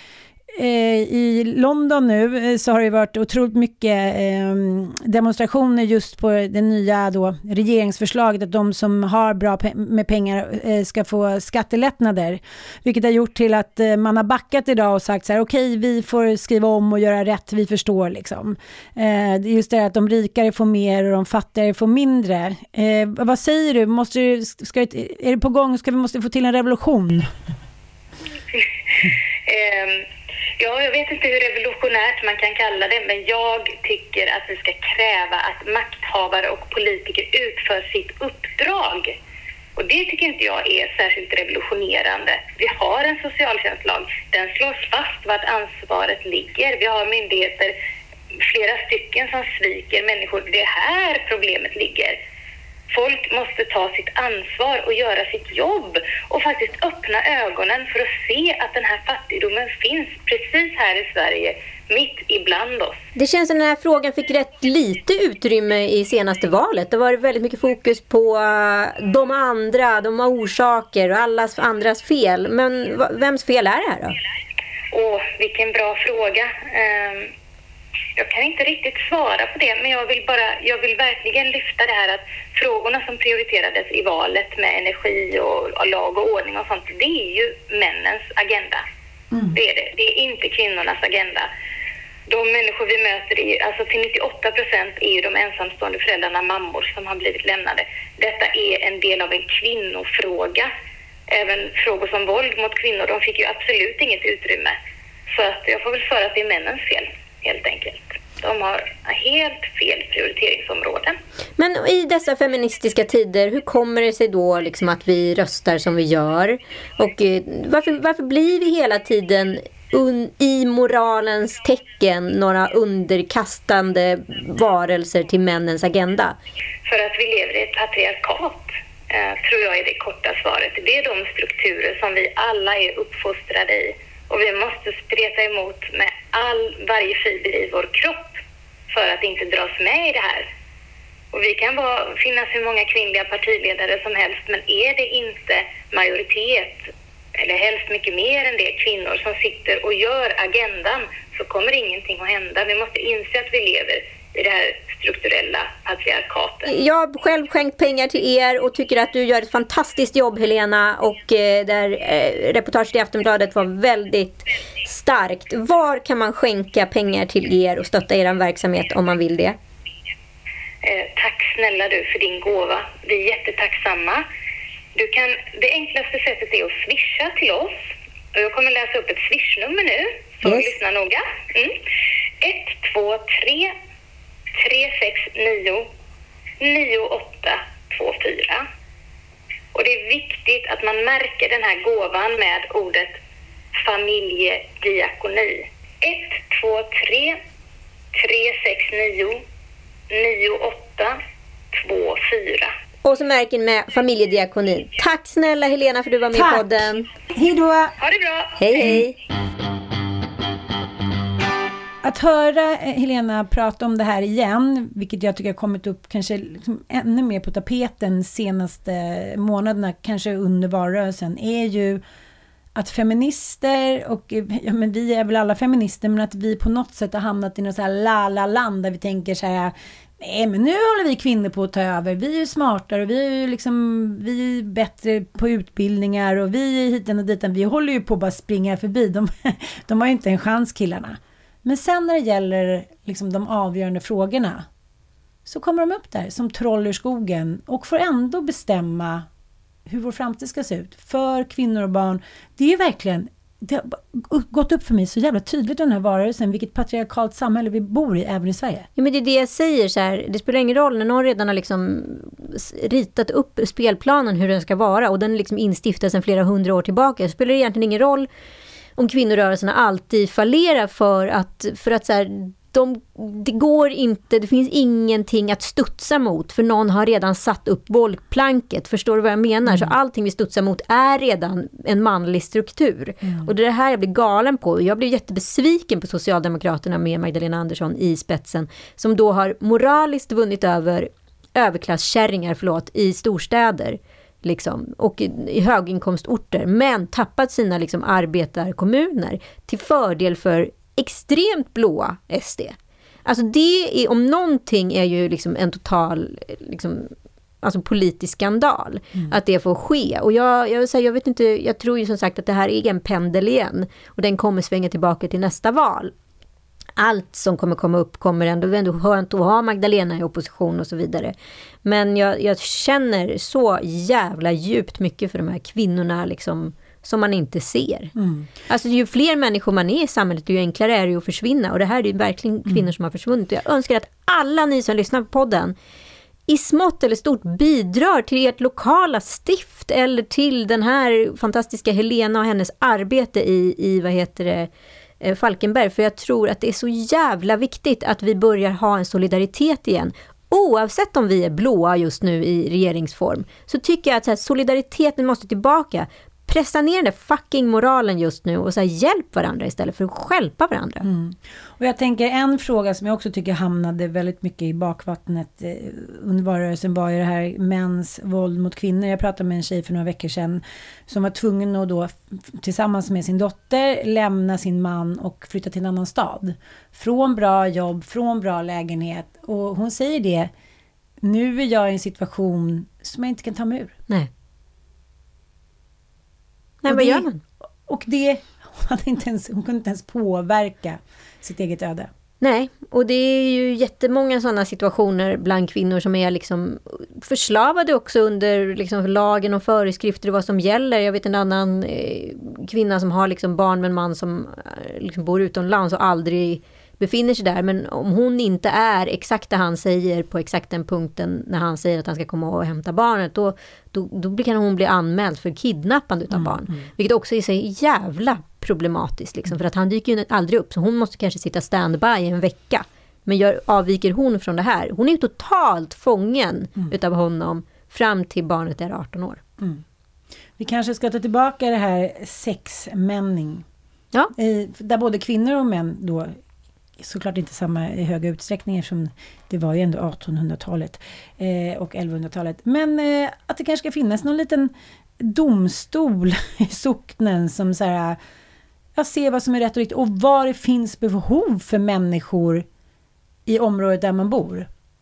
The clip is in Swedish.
Eh, i London nu eh, så har det varit otroligt mycket eh, demonstrationer just på det nya då, regeringsförslaget att de som har bra pe- med pengar eh, ska få skattelättnader. Vilket har gjort till att eh, man har backat idag och sagt så här, okej vi får skriva om och göra rätt, vi förstår liksom. Eh, det är just det här att de rikare får mer och de fattigare får mindre. Eh, vad säger du, måste du ska, är det på gång, ska vi måste få till en revolution? Ehm, Ja, jag vet inte hur revolutionärt man kan kalla det, men jag tycker att vi ska kräva att makthavare och politiker utför sitt uppdrag. Och det tycker inte jag är särskilt revolutionerande. Vi har en socialtjänstlag. Den slår fast vart ansvaret ligger. Vi har myndigheter, flera stycken som sviker människor. Det är här problemet ligger. Folk måste ta sitt ansvar och göra sitt jobb och faktiskt öppna ögonen för att se att den här fattigdomen finns precis här i Sverige, mitt ibland oss. Det känns som den här frågan fick rätt lite utrymme i senaste valet. Det var väldigt mycket fokus på eh, de andra, de har orsaker och allas andras fel. Men vems fel är det här då? Åh, vilken bra fråga. Ehm, jag kan inte riktigt svara på det, men jag vill bara, jag vill verkligen lyfta det här att frågorna som prioriterades i valet med energi och, och lag och ordning och sånt, det är ju männens agenda. Det är det. Det är inte kvinnornas agenda. De människor vi möter, är, alltså till 98 procent är ju de ensamstående föräldrarna mammor som har blivit lämnade. Detta är en del av en kvinnofråga. Även frågor som våld mot kvinnor, de fick ju absolut inget utrymme. Så att jag får väl svara att det är männens fel, helt enkelt. De har helt fel prioriteringsområden. Men i dessa feministiska tider, hur kommer det sig då liksom att vi röstar som vi gör? Och eh, varför, varför blir vi hela tiden un, i moralens tecken några underkastande varelser till männens agenda? För att vi lever i ett patriarkat, eh, tror jag är det korta svaret. Det är de strukturer som vi alla är uppfostrade i. Och vi måste spreta emot med all, varje fiber i vår kropp för att inte dras med i det här. Och vi kan vara, finnas hur många kvinnliga partiledare som helst, men är det inte majoritet eller helst mycket mer än det, kvinnor som sitter och gör agendan så kommer ingenting att hända. Vi måste inse att vi lever i det här strukturella patriarkatet. Jag har själv skänkt pengar till er och tycker att du gör ett fantastiskt jobb Helena och eh, där eh, reportaget i Aftonbladet var väldigt starkt. Var kan man skänka pengar till er och stötta er verksamhet om man vill det? Eh, tack snälla du för din gåva. Vi är jättetacksamma. Du kan, det enklaste sättet är att swisha till oss. Och jag kommer läsa upp ett swishnummer nu, så Yes. lyssna noga. Mm. 123 369 9824. Och det är viktigt att man märker den här gåvan med ordet familjediakoni. 123 369 9824. Och så märker ni med familjediakonin. Tack snälla Helena för att du var med Tack. i podden. Hej då! Ha det bra! Hej hej! Att höra eh, Helena prata om det här igen, vilket jag tycker har kommit upp kanske liksom ännu mer på tapeten senaste månaderna, kanske under valrörelsen, är ju att feminister och, eh, ja men vi är väl alla feminister, men att vi på något sätt har hamnat i något så här la-la-land där vi tänker så här, nej men nu håller vi kvinnor på att ta över, vi är ju smartare, vi är ju liksom, vi är bättre på utbildningar och vi är hiten och ditan, vi håller ju på att bara springa förbi, de, de har ju inte en chans killarna. Men sen när det gäller liksom de avgörande frågorna så kommer de upp där som troll ur skogen och får ändå bestämma hur vår framtid ska se ut för kvinnor och barn. Det är verkligen, det har gått upp för mig så jävla tydligt i den här varelsen vilket patriarkalt samhälle vi bor i även i Sverige. Ja, men det är det jag säger så här, det spelar ingen roll när någon redan har liksom ritat upp spelplanen hur den ska vara och den är liksom instiftad sedan flera hundra år tillbaka. Det spelar egentligen ingen roll om kvinnorörelserna alltid fallerar för att, för att så här, de, det går inte, det finns ingenting att studsa mot för någon har redan satt upp bollplanket. Förstår du vad jag menar? Så allting vi studsar mot är redan en manlig struktur. Och det är det här jag blir galen på. Jag blir jättebesviken på Socialdemokraterna med Magdalena Andersson i spetsen. Som då har moraliskt vunnit över överklasskärringar, förlåt, i storstäder. Liksom, och i, höginkomstorter, men tappat sina liksom, arbetarkommuner till fördel för extremt blåa SD. Alltså det är, om någonting är ju liksom en total liksom, alltså politisk skandal. Att det får ske. Och jag, jag, vill säga, jag vet inte, jag tror ju som sagt att det här är en pendel igen. Och den kommer svänga tillbaka till nästa val. Allt som kommer komma upp kommer ändå, ändå skönt att ha Magdalena i opposition och så vidare. Men jag, jag känner så jävla djupt mycket för de här kvinnorna liksom, som man inte ser. Alltså ju fler människor man är i samhället, ju enklare är det att försvinna. Och det här är ju verkligen kvinnor som har försvunnit. Jag önskar att alla ni som lyssnar på podden i smått eller stort bidrar till ert lokala stift eller till den här fantastiska Helena och hennes arbete i, i vad heter det, Eh, Falkenberg. För jag tror att det är så jävla viktigt att vi börjar ha en solidaritet igen. Oavsett om vi är blåa just nu i regeringsform, så tycker jag att så här, solidariteten måste tillbaka. Pressa ner den där fucking moralen just nu och så här, hjälp varandra istället för att stjälpa varandra. Och jag tänker en fråga som jag också tycker hamnade väldigt mycket i bakvattnet eh, under valrörelsen var ju det här mäns våld mot kvinnor. Jag pratade med en tjej för några veckor sedan som var tvungen att då tillsammans med sin dotter lämna sin man och flytta till en annan stad. Från bra jobb, från bra lägenhet. Och hon säger det, nu är jag i en situation som jag inte kan ta mig ur. Nej. Nej, Och vad det- gör man? Och det, hon, inte ens, hon kunde inte ens påverka sitt eget öde. Nej, och det är ju jättemånga sådana situationer bland kvinnor som är liksom förslavade också under liksom lagen och föreskrifter och vad som gäller. Jag vet en annan eh, kvinna som har liksom barn med en man som eh, liksom bor utomlands och aldrig befinner sig där. Men om hon inte är exakt det han säger på exakt den punkten när han säger att han ska komma och hämta barnet, då, då, då kan hon bli anmäld för kidnappande utav barn. Vilket också är så jävla problematiskt, liksom, för att han dyker ju aldrig upp, så hon måste kanske sitta standby i en vecka. Men gör, avviker hon från det här? Hon är ju totalt fången utav honom fram till barnet är 18 år. Vi kanske ska ta tillbaka det här sexmänning. Ja. I, där både kvinnor och män då, såklart inte samma i höga utsträckning eftersom det var ju ändå 1800-talet eh, och 1100-talet. Men eh, att det kanske ska finnas någon liten domstol i socknen som så här, jag ser vad som är rätt och riktigt och vad det finns behov för människor i området där man bor.